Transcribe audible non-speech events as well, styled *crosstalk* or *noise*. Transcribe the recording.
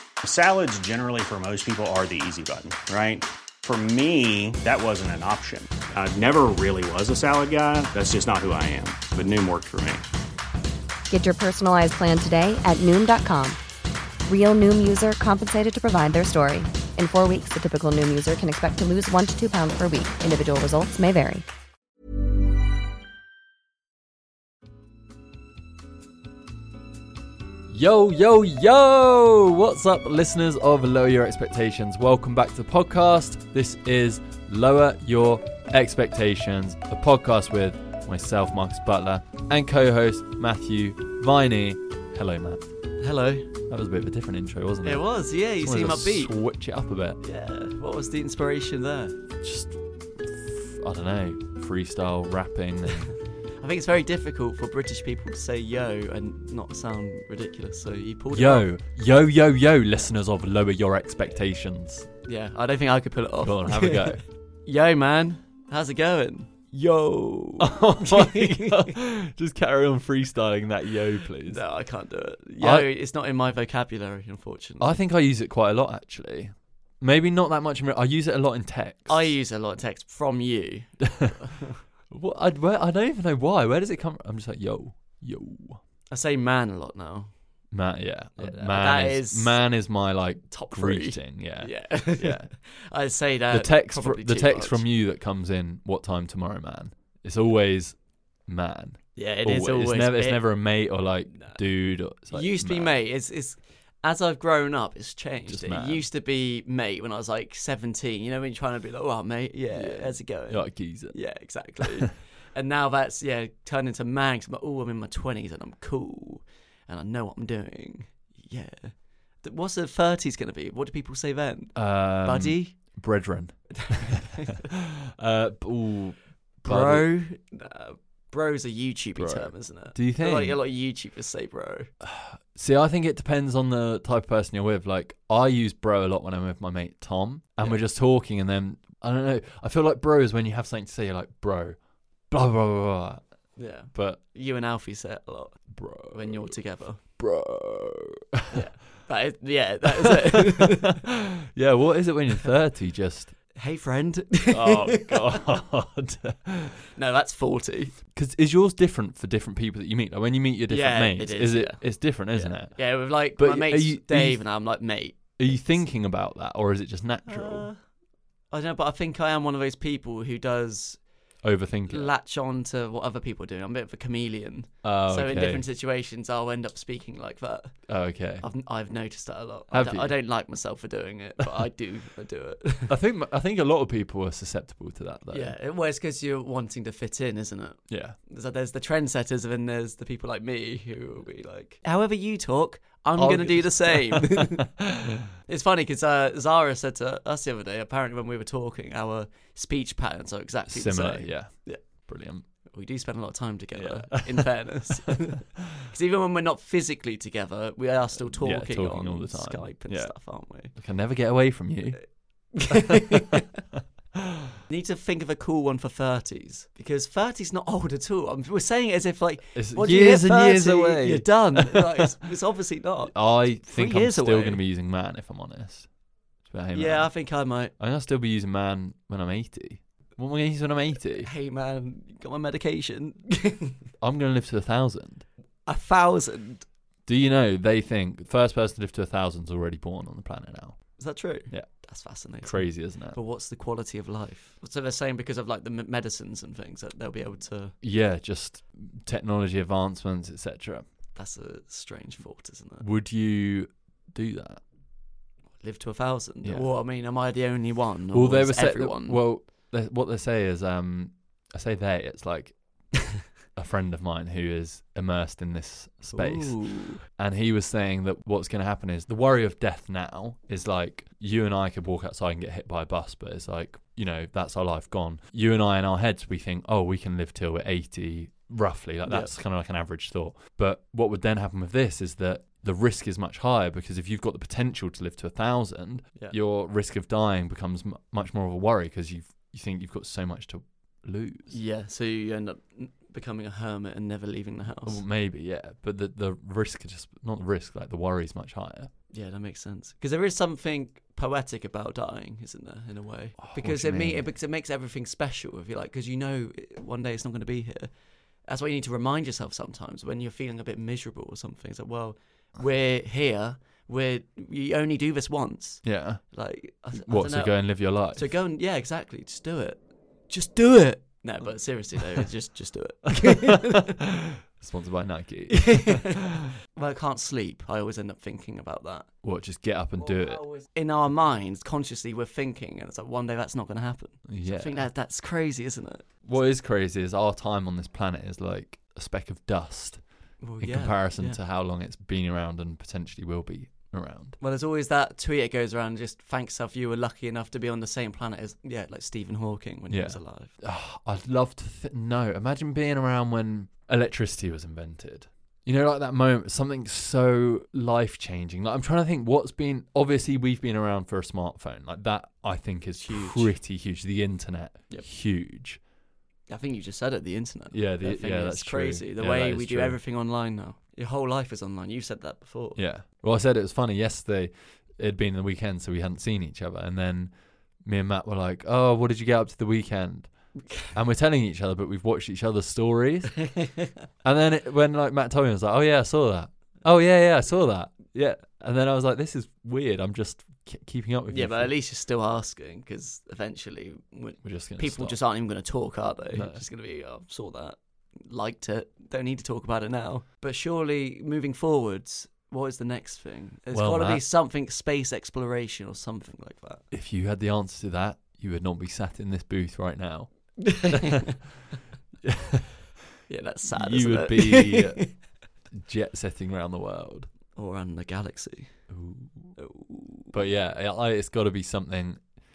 Salads, generally, for most people, are the easy button, right? For me, that wasn't an option. I never really was a salad guy. That's just not who I am. But Noom worked for me. Get your personalized plan today at Noom.com. Real Noom user compensated to provide their story. In four weeks, the typical Noom user can expect to lose one to two pounds per week. Individual results may vary. Yo, yo, yo! What's up, listeners of Lower Your Expectations? Welcome back to the podcast. This is Lower Your Expectations, a podcast with myself, Marcus Butler, and co host Matthew Viney. Hello, Matt. Hello. That was a bit of a different intro, wasn't it? It was, yeah. You Just seem wanted to upbeat. Switch it up a bit. yeah. What was the inspiration there? Just, I don't know, freestyle rapping. *laughs* and- I think it's very difficult for British people to say yo and not sound ridiculous. So you pulled it. yo, yo, yo, yo, listeners of Lower Your Expectations. off. Yeah. I don't think I could pull it off. Go on, have a *laughs* go. yo, man. How's it going? Yo. *laughs* Oh my god. Just carry on freestyling that yo, please. *laughs* no, I can't do it. Yo, I- it's not in my vocabulary, unfortunately. I think I use it quite a lot actually. Maybe not that much in real. I use it a lot in text. I use a lot of text from you. What- I, where, I don't even know why. Where does it come from? I'm just like yo, yo. I say man a lot now. Man, yeah. Like, Yeah, man that is, is man is my like Top three. greeting. Yeah. Yeah. *laughs* Yeah. I say that. The text fr- probably the too text much. from you that comes in. What time tomorrow, man? It's always man. Yeah, it is Alwa- always. It's never, it's it- never a mate or like dude. Or, it's like, used to be man. mate. It's, it's as I've grown up, it's changed. Just it man. used to be mate when I was like seventeen. You know, when you're trying to be like, "Oh, mate, yeah, Yeah. how's it going?" You're Like geezer. *laughs* Yeah, exactly. *laughs* and now that's yeah turned into man. i I'm like, "Oh, I'm in my twenties and I'm cool and I know what I'm doing." Yeah. Th- What's the thirties going to be? What do people say then? Um, Buddy, *laughs* Brethren. uh, b- ooh, buddy. bro. Nah, bro's a YouTuber Bro. term, isn't it? Do you I feel Like think? a lot of YouTubers say bro. See, I think it depends on the type of person you're with. Like, I use bro a lot when I'm with my mate Tom, and we're just talking, and then I don't know. I feel like bro is when you have something to say. You're like bro, blah blah blah, blah. Yeah. but You and Alfie say it a lot bro when you're together. bro. *laughs* That is, yeah, that *laughs* is it. yeah, what is it when you're 30? *laughs* Just hey, friend. oh *laughs* god. no, that's 40. Because is yours different for different people that you meet? Like when you meet your different Yeah, it mates, is, it? yeah. It's different, isn't it? Yeah, with like But my are mates you- are Dave you- and I'm like, mate. Are you thinking about that, or is it just natural uh, I don't know, but I think I am one of those people who does overthinking? latch on to what other people do. I'm a bit of a chameleon. oh, So okay. in different situations, I'll end up speaking like that. oh, okay. I've, I've noticed that a lot. Have I, don't, you? I don't like myself for doing it, but I do. I *laughs* do it. *laughs* I think I think a lot of people are susceptible to that though. yeah, it- well, it's because you're wanting to fit in, isn't it? Yeah. There's, there's the trendsetters, and then there's the people like me who will be like, however you talk, I'm I'll going to get- *laughs* do the same. it's funny because uh, Zara said to us the other day, apparently when we were talking, our speech patterns are exactly Similar. the same. Yeah. Yeah. Brilliant. We do spend a lot of time together, in *laughs* fairness. *laughs* Because even when we're not physically together, we are still talking, Yeah, talking on all the time. Skype and Yeah. stuff, aren't *laughs* we? *laughs* I can never get away from you. Uh, Need to think of a cool one for 30s because 30s not old at all. I'm, we're saying it as if like It's once you years hit and years 30, away. *laughs* You're done. Like, it's, it's obviously not. I think Three I'm years still away. going to be using man if I'm honest. It's about, hey, man. yeah, I think I might. I'm gonna still be using man when I'm 80. What am I gonna use when I'm 80? Hey man, got my medication. *laughs* I'm gonna live to a thousand. a thousand. Do you know they think the first person to live to a thousand's already born on the planet now? Is that true? Yeah. That's fascinating. Crazy, isn't it? But what's the quality of life? So they're saying because of like the m- medicines and things that they'll be able to. Yeah, just technology advancements, etc. That's a strange thought, isn't it? Would you do that? Live to a thousand. Yeah. Well, I mean, am I the only one? Or Well, they is were say, everyone. Well, they, what they say is, um, I say they. It's *laughs* like a friend of mine who is immersed in this space, Ooh. and he was saying that what's going to happen is the worry of death now is like you and I could walk outside and get hit by a bus, but it's like you know that's our life gone. You and I in our heads we think, oh, we can live till we're eighty, roughly. Like Yeah. that's kind of like an average thought. But what would then happen with this is that. The risk is much higher because if you've got the potential to live to a thousand, Yeah. your risk of dying becomes m- much more of a worry because you you think you've got so much to lose. Yeah, so you end up n- becoming a hermit and never leaving the house. Well, maybe, yeah, but the the risk is just not the risk, like the worry is much higher. Yeah, that makes sense. Because there is something poetic about dying, isn't there, in a way? Oh, what because do you it me mean? it, because it makes everything special if you like, because you know it- one day it's not going to be here. That's why you need to remind yourself sometimes when you're feeling a bit miserable or something. It's like, well, Uh. we're here. We're you only do this once. Yeah. Like I, I What? don't So know. go and live your life. So go and yeah, exactly. Just do it. Just do it. No, but seriously *laughs* though, just just do it. Sponsored by Nike. *laughs* well, I can't sleep. I always end up thinking about that. what? Just get up and do it. in our minds consciously we're thinking and it's like one day that's not going to happen Yeah. i think that that's crazy isn't it What is crazy is our time on this planet is like a speck of dust well, in comparison to how long it's been around and potentially will be around. well there's always that tweet that goes around just thank yourself you were lucky enough to be on the same planet as yeah like stephen hawking when he Yeah. was alive Ah, I'd love to th- no. Imagine being around when electricity was invented. You know, like that moment, something so life changing. Like I'm trying to think what's been. Obviously, we've been around for a smartphone. Like that, I think is Huge. pretty huge. The internet, Yep. huge. i think you just said it the internet Yeah, the, That thing yeah, is that's true. crazy the Yeah, that way is we do true. everything online now your whole life is online you've said that before Yeah. Well, I said it was funny yesterday. It'd been the weekend, so we hadn't seen each other, and then me and Matt were like, "Oh, what did you get up to the *laughs* weekend?" And we're telling each other, but we've watched each other's stories. *laughs* and then it, when like Matt told me, I was like, "Oh yeah, I saw that. Oh yeah, yeah, I saw that. Yeah." And then I was like, "This is weird. I'm just ke- keeping up with yeah you." but at least you're still asking because eventually when- we're just gonna people stop. just aren't even going to talk, are they? No. Just going to be, oh, saw that, liked it, don't need to talk about it now. But surely, moving forwards, what is the next thing? There's Well, got to be Matt- something space exploration or something like that. if you had the answer to that, you would not be sat in this booth right now. *laughs* Yeah, that's sad. You isn't would it? be- Jet setting around the world. *laughs* or on the galaxy. But yeah, I- I, it's got to be something